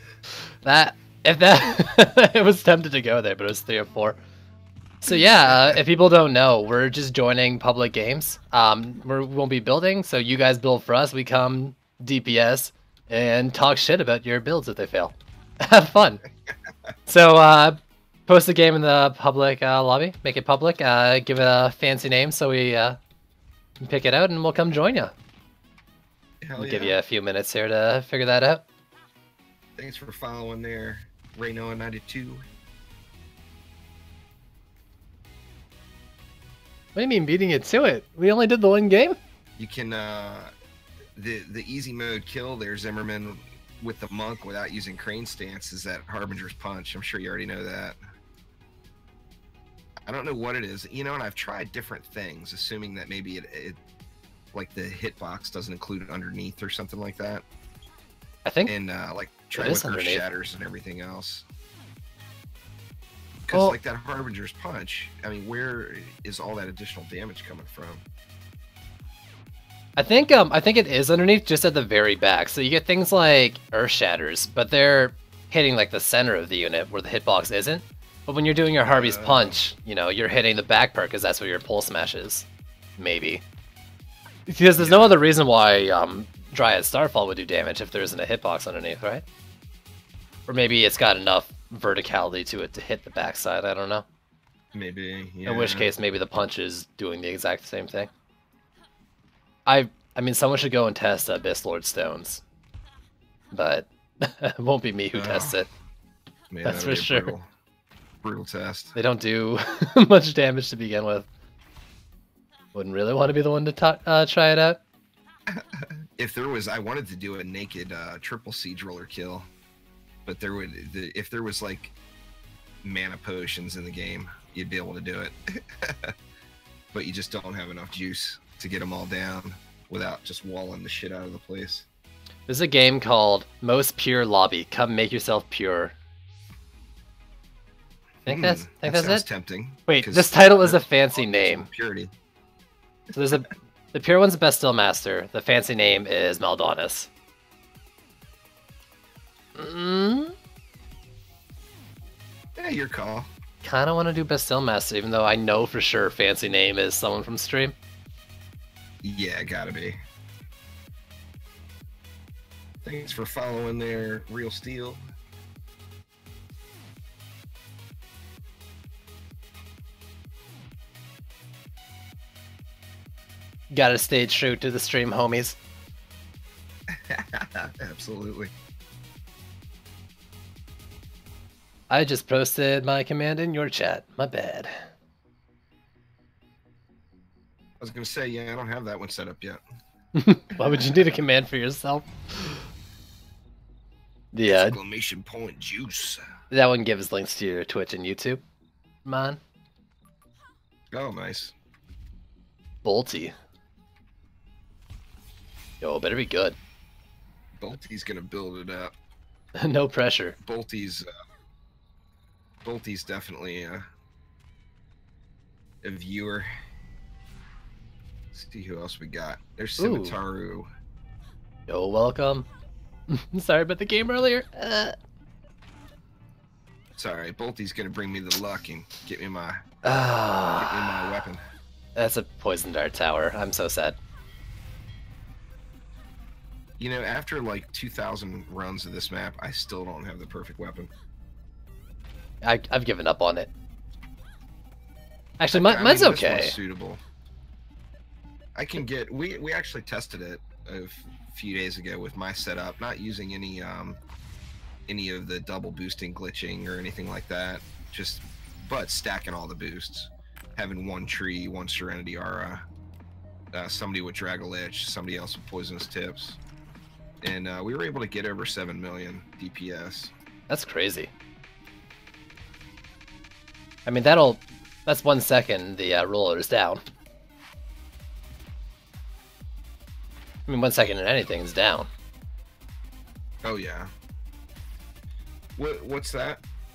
That if that it was tempted to go there, but it was three or four. So yeah, uh, if people don't know, we're just joining public games. Um, we're, we won't be building, so you guys build for us. We come DPS and talk shit about your builds if they fail. Have fun. so uh, post the game in the public uh, lobby, make it public, uh, give it a fancy name so we uh, can pick it out, and we'll come join you. Hell We'll give you a few minutes here to figure that out. Thanks for following there, Raynoa92. What do you mean beating it to it? We only did the one game. You can uh the the easy mode kill there, Zimmerman with the monk without using crane stance is that Harbinger's punch. I'm sure you already know that. I don't know what it is, you know, and I've tried different things, assuming that maybe it, it like the hitbox doesn't include it underneath or something like that. I think And uh like try with her underneath. shatters and everything else. Because Well- like that Harbinger's punch, I mean, where is all that additional damage coming from? I think um I think it is underneath just at the very back. So you get things like earth shatters, but they're hitting like the center of the unit where the hitbox isn't. But when you're doing your Harvey's punch, you know, you're hitting the back part because that's where your pull smash is. Maybe. Because there's no other reason why um Dryad Starfall would do damage if there isn't a hitbox underneath, right? Or maybe it's got enough verticality to it to hit the backside, I don't know. Maybe. Yeah. In which case, maybe the punch is doing the exact same thing. I I mean, someone should go and test Abyss Lord Stones, but it won't be me who Oh. tests it. Man, That's that for sure. Brutal, brutal test. They don't do much damage to begin with. Wouldn't really want to be the one to uh, try it out. If there was, I wanted to do a naked uh, triple siege roller kill, but there would, the, if there was like mana potions in the game, you'd be able to do it. but you just don't have enough juice to get them all down without just walling the shit out of the place. There's a game called Most Pure Lobby. Come make yourself pure. Think that's Hmm, think that that's it. tempting. Wait, 'cause this title is a fancy name. Purity. So there's a the pure one's Bastille Master. The fancy name is Maldonis. Mm, Yeah, your call. kind of want to do Bastille Master, even though I know for sure fancy name is someone from stream. Yeah, gotta be. Thanks for following there, Real Steel. Gotta stay true to the stream, homies. Absolutely. I just posted my command in your chat. My bad. I was gonna say, yeah, I don't have that one set up yet. Why would you need a command for yourself? The uh, Exclamation point juice. that one gives links to your Twitch and YouTube. Man, Oh, nice. Bolty. Yo, better be good. Bolty's gonna build it up. no pressure. Bolty's, uh, Bolty's definitely uh, a viewer. Let's see who else we got. There's. Simitaru. Yo, welcome. Sorry about the game earlier. Uh, Sorry, Bolty's gonna bring me the luck and get me my get me my ah, weapon. that's a poison dart tower. I'm so sad. You know, after like 2,000 runs of this map, I still don't have the perfect weapon. I, I've given up on it. Actually, I mi- mine's mean, okay. suitable. I can get. We we actually tested it a few days ago with my setup, not using any um any of the double boosting glitching or anything like that. Just but stacking all the boosts, having one tree, one Serenity Aura, uh, somebody with Dragon Lich, somebody else with Poisonous Tips, and uh, we were able to get over seven million DPS. That's crazy. I mean, that'll. That's one second the uh, is down. I mean, one second and anything is down. Oh yeah. What what's that?